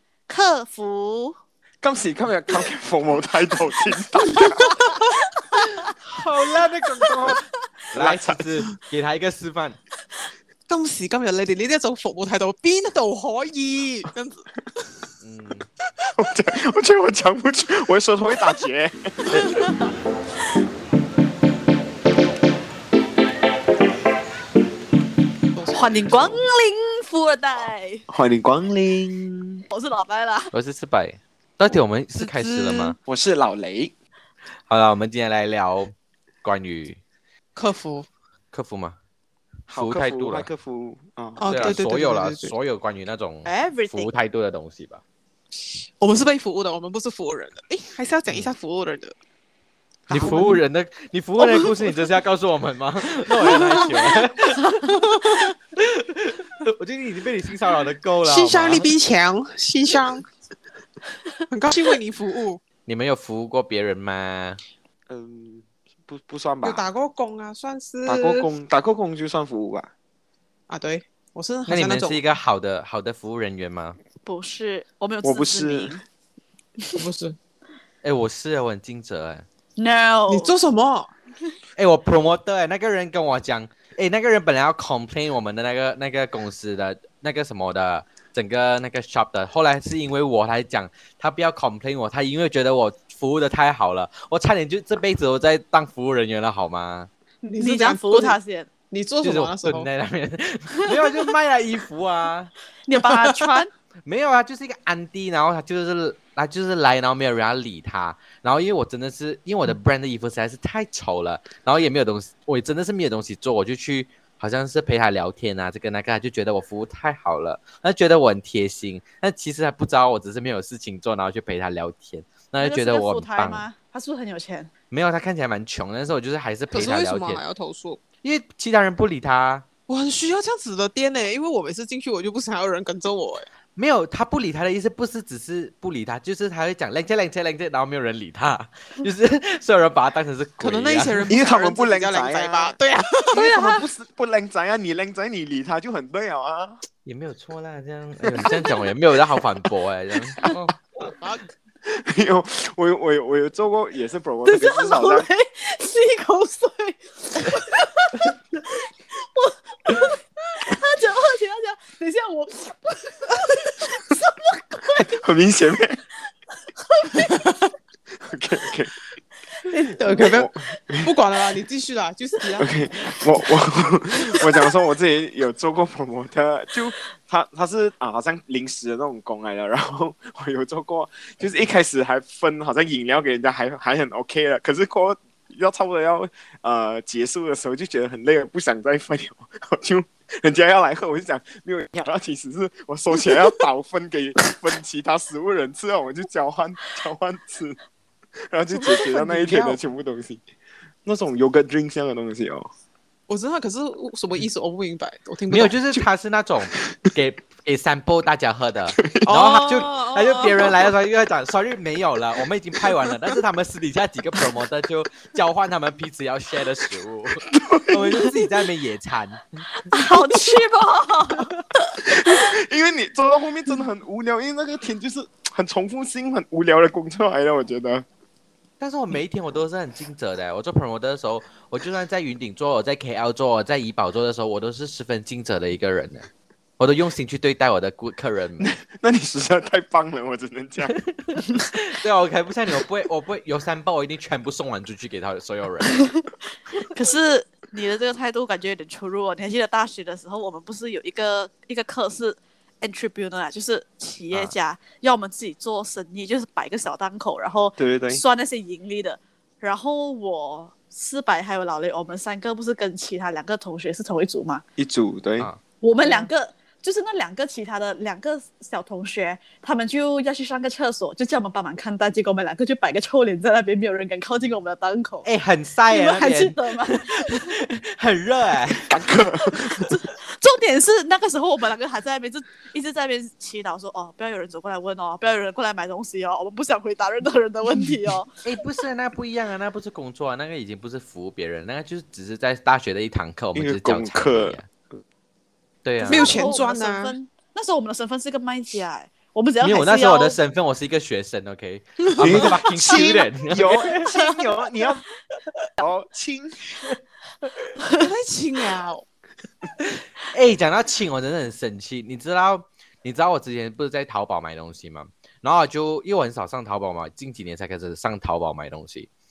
客服，今時今日 究竟服務態度點得㗎好啦，呢個歌 来，池子，给他一个示范。今時今日你哋呢一種服務態度，邊度可以？跟 住嗯，我覺得 我覺得我講不出，我的舌頭會打 結。欢迎光临富二代，歡迎光臨，我是老白啦。我是四百。到底我们是开始了吗？我是老雷。好了，我们今天来聊关于客服，客服嘛，好服务客态服度坏了客服啊，哦，对對啊對對所有啦了，，所有关于那种服 Everything，务态度的东西吧。我们是被服務的，我们不是服务人的。诶，还是要讲一下服务人的。你服务人的，你服务人的故事，你真是要告诉我们吗？ 那我要来学。 我觉得你已经被你性骚扰的够了。欣赏好吗力逼强，欣赏，很高兴为您服务。你们有服务过别人吗？嗯，不不算吧有，打过工啊，算是打过工，打过工就算服務吧。啊，对，我是那好你像那们种是一个好的好的服务人员吗？不是，我没有我不自知是明不是哎，我是啊，我很尽责哎。 ，no，你做什么？哎，我 promoter 哎，那个人跟我讲，哎，那个人本来要 complain 我们的那个那个公司的那个什么的整个那个 shop 的，后来是因为我来讲，他不要 complain 我，他因为觉得我服务的太好了，我差点就这辈子都在当服务人员了，好吗？你你是想讲服务他？先，你做就什是么啊我那时蹲候？在那边， 没有就卖了衣服啊，你有帮他穿， 没有啊，就是一个安迪，然后他就是他就是来，然后没有人要理他，然后因为我真的是因为我的 brand 的衣服实在是太丑了，然后也没有东西，我也真的是没有东西做，我就去好像是陪他聊天啊，这个那个，他就觉得我服务太好了，他觉得我很贴心，但其实他不知道我只是没有事情做，然后去陪他聊天，那那就个觉是得个我富很胎棒，吗？他是不是很有钱？没有他看起来蛮穷，但是我就是还是可陪是他为聊什么啊还天，要投诉？因为其他人啊不理他。我很需要这样子的店呢、因为我每次进去我就不想要有人跟着我、欸。没有，他不理他的意思不是只是不理他，就是他会讲 l a n g 然后没有人理他，就是 所有人把他当成是鬼嗯可一样、能那一些人因为他们不能靓仔啊仔吧？对 啊，因为他们不是不靚仔啊，你靚仔你理他就很对了啊。 也没有错啦，这样，哎呦、你这样讲我也没有人好反驳哎、这样。 哦啊有我有我有我有做过也是 promo，等一这下个至老少在雷吸一口水，我 他讲话前他讲，等一下我 很明显咩 ？OK OK。 可不要不管了啦，你继续啦，就是你啦。 OK，我我我讲说我自己有做过 promo 的，就他他是啊，好像临时的那种工来的，然后我有做过，就是一开始还分好像饮料给人家还还很 OK 了，可是过后要差不多要呃结束的时候就觉得很累了，不想再分了， 我就人家要来喝，我就讲没有饮料，然后其实是我收起来要倒分给分其他食物人吃，然后我就交换交换吃，然后就解决掉那一天的全部东西。那种 yogurt drink 这样的东西哦，我知道，可是什么意思？我不明白，我听不没有，懂就是他是那种给给 sample 大家喝的，然后他就、哦他就别人来的时候又要讲 sorry 没有了，我们已经拍完了，但是他们私底下几个 promoter 就交换他们彼此要 share 的食 物，我们就自己在那边野餐。好吃吧？因为你做到后面真的很无聊，因为那个天就是很重复性、很无聊的工作来了，我觉得。但是我嗯每一天我都是很尽责的。欸我做 promoter 的时候，我就算在云顶做，我在 KL 做，我在怡保做的时候，我都是十分尽责的一个人呢。我都用心去对待我的顾客人们。 那你实在太棒了，我只能讲。对啊，我才不像你，我不会，我不会有三包，我一定全部送完出去给他所有人。 可是你的这个态度感觉有点出入哦。你还记得大学的时候，我们不是有一个一个课是 entrepreneur，啊就是企业家，啊要我们自己做生意，就是摆个小档口，然后对对对算那些盈利的。然后我四百还有老雷，我们三个不是跟其他两个同学是同一组吗？ 一组对啊我们两嗯个、就是那两个其他的两个小同学，他们就要去上个厕所，就叫我们帮忙看单，结果我们两个就摆个臭脸在那边，没有人敢靠近我们的档口。哎、很晒你耶、们那还记边得吗？ 很热哎、干哥，重点是那个时候我们两个还在那边就一直在那边祈祷说哦，不要有人走过来问哦，不要有人过来买东西哦，我们不想回答任何人的问题 哦。哎、不是，那不一样啊，那不是工作啊，那个已经不是服务别人，那个就是只是在大学的一堂课，我们一个只是交功差而已啊课对啊，没有钱那时候我们赚啊身份那时候我们的身份是一个卖家、欸，我们只要因为我还那是时候我的要身份我是一个学生，OK，啊不是 fucking student，有亲有，你要 哦亲，不太清啊，哎，讲到亲，我真的很生气。你知道，你知道我之前不是在淘宝买东西吗？然后我就因为我很少上淘宝嘛，近几年才开始上淘宝买东西。